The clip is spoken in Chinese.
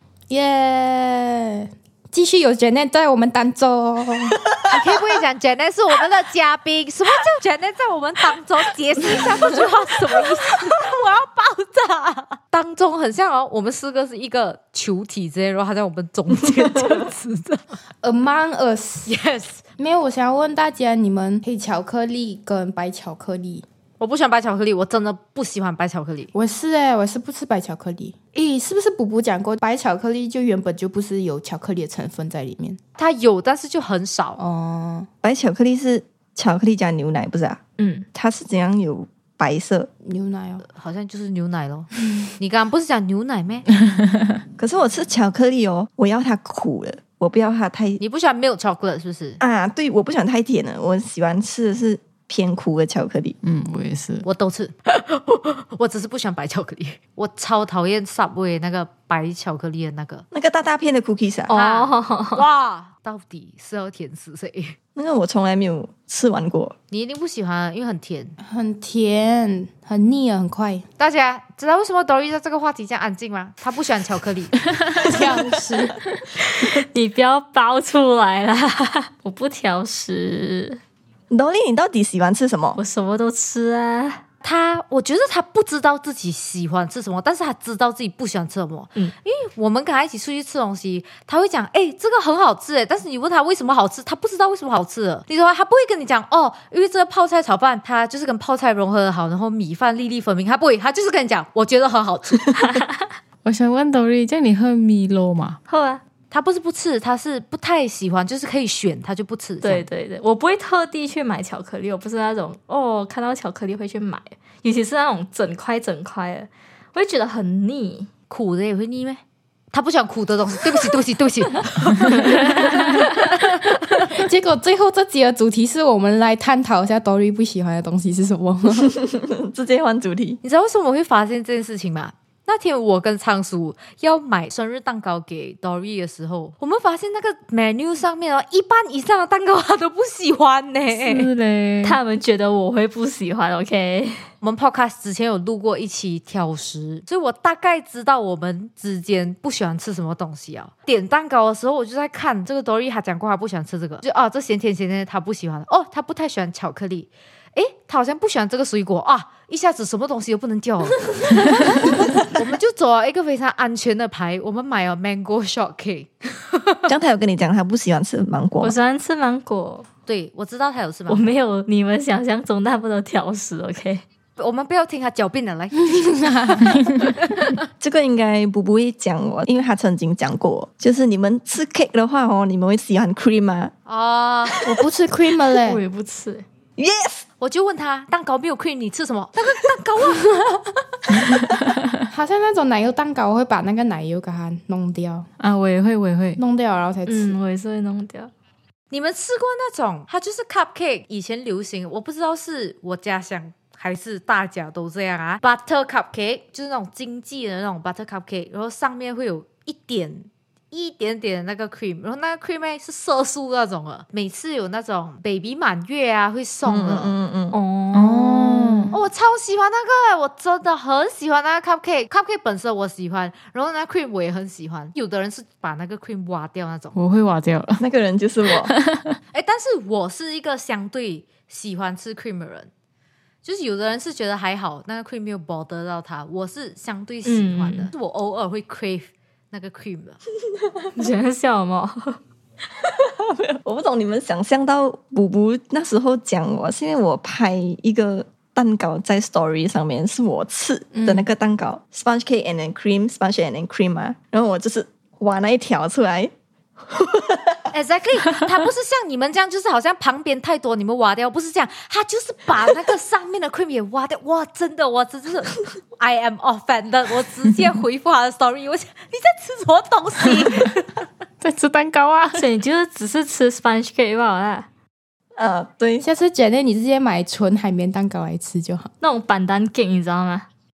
耶、继续有 Janet 在我们当中，你啊可以不可以讲 Janet 是我们的嘉宾？什么叫 Janet 在我们当中？解释一下这句话什么意思？我要爆炸！当中很像哦，我们四个是一个球体之类，然后他在我们中间这样子的。 Among Us。 yes，没有，我想要问大家，你们黑巧克力跟白巧克力，我不喜欢白巧克力，我真的不喜欢白巧克力。我是哎、我是不吃白巧克力。咦，是不是补补讲过，白巧克力就原本就不是有巧克力的成分在里面？它有，但是就很少。哦、白巧克力是巧克力加牛奶，不是啊？嗯，它是怎样有白色？牛奶哦，好像就是牛奶咯。你刚刚不是讲牛奶咩？可是我吃巧克力哦，我要它苦的，我不要它太你不喜欢 milk chocolate 是不是？啊，对，我不喜欢太甜的，我喜欢吃的是偏苦的巧克力。嗯，我也是，我都吃，我只是不喜欢白巧克力，我超讨厌 Subway 那个白巧克力的那个。那个大大片的 cookies 啊，哦，哇，到底是要甜死谁？那个我从来没有吃完过。你一定不喜欢，因为很甜。很甜，很腻啊，很快。大家知道为什么 Dory 在这个话题这样安静吗？他不喜欢巧克力。像是你不要包出来啦！ 我不挑食，罗莉，你到底喜欢吃什么？我什么都吃啊。他，我觉得他不知道自己喜欢吃什么，但是他知道自己不喜欢吃什么。嗯，因为我们跟他一起出去吃东西，他会讲，哎、这个很好吃，哎，但是你问他为什么好吃，他不知道为什么好吃了。你知道吗？他不会跟你讲，哦，因为这个泡菜炒饭，它就是跟泡菜融合的好，然后米饭粒粒分明，他不会，他就是跟你讲，我觉得很好吃。我想问 Dory，这样你喝米露吗？后啊，他不是不吃，他是不太喜欢，就是可以选，他就不吃。这对样，对对，我不会特地去买巧克力，我不是那种哦，看到巧克力会去买，尤其是那种整块整块的，我会觉得很腻。苦的也会腻咩？他不喜欢苦的东西，对不起，对不起，对不起。 结果最后这集的主题是我们来探讨一下 Dory 不喜欢的东西是什么。直接换主 题。你知道为什么我会发现这件事情吗？那天我跟仓鼠要买生日蛋糕给 Dory 的时候，我们发现那个 menu 上面哦，一半以上的蛋糕他都不喜欢呢。是嘞，他们觉得我会不喜欢，OK？我们 podcast 之前有录过一期挑食，所以我大概知道我们之间不喜欢吃什么东西啊。点蛋糕的时候，我就在看这个 Dory，他讲过他不喜欢吃这个，就啊这咸甜咸甜的他不喜欢，哦他不太喜欢巧克力，诶他好像不喜欢这个水果啊，一下子什么东西都不能掉了。 我们就走了一个非常安全的牌，我们买了 mango shortcake。这样他有跟你讲他不喜欢吃芒果我吗？喜欢吃芒果，对，我知道他有吃我芒没有你们想象中那么的挑食，OK？我们不要听他狡辩了，来，这个应该不不会讲我，因为他曾经讲过，就是你们吃 cake 的话哦，你们会喜欢 cream 吗啊、我不吃 cream 了嘞 我，也不吃， ？Yes，我就问他蛋糕没有 cream，你吃什么？好像那种奶油蛋糕，我会把那个奶油给它弄掉，啊，我也会，我也会，弄掉然后才吃。嗯，我也是会弄掉。 你们吃过那种，它就是 cupcake，以前流行，我不知道是我家乡还是大家都这样啊。butter cupcake 就是那种经济的那种 butter cupcake，然后上面会有一点。一点点那个 cream，然后那个 cream 呢是色素那种的，每次有那种 baby 满月啊会送的，嗯嗯，哦嗯哦，哦我超喜欢那个，我真的很喜欢那个 cupcake。cupcake 本身我喜欢，然后那 cream 我也很喜欢。有的人是把那个 cream 挖掉那种，我会挖掉了。那个人 就是我。哦哎，但是我是一个相对喜欢吃 cream 的人，就是有的人是觉得还好，那个 cream 没有 bother 到他，我是相对喜欢的，嗯是我偶尔会 crave 那个 cream 的。你喜欢笑吗？我不懂你们想象到补补那时候讲我，是因为我拍一个蛋糕在 Story 上面，是我吃的那个蛋糕、sponge cake and then cream sponge and then cream 啊，然后我就是挖那一条出来， Exactly，它不是像你们这样，就是好像旁边太多你们挖掉，不是这样，它就是把那个上面的 cream 也挖掉。哇，真的，我真是 I am offended，我直接回复他的 story，我想你在吃什么东西？在吃蛋糕啊， 所以你就是只是吃 sponge cake 罢了啦，呃，对，下次 Jenny 你直接买纯海绵蛋糕来吃就好。那种板蛋 cake 你知道吗？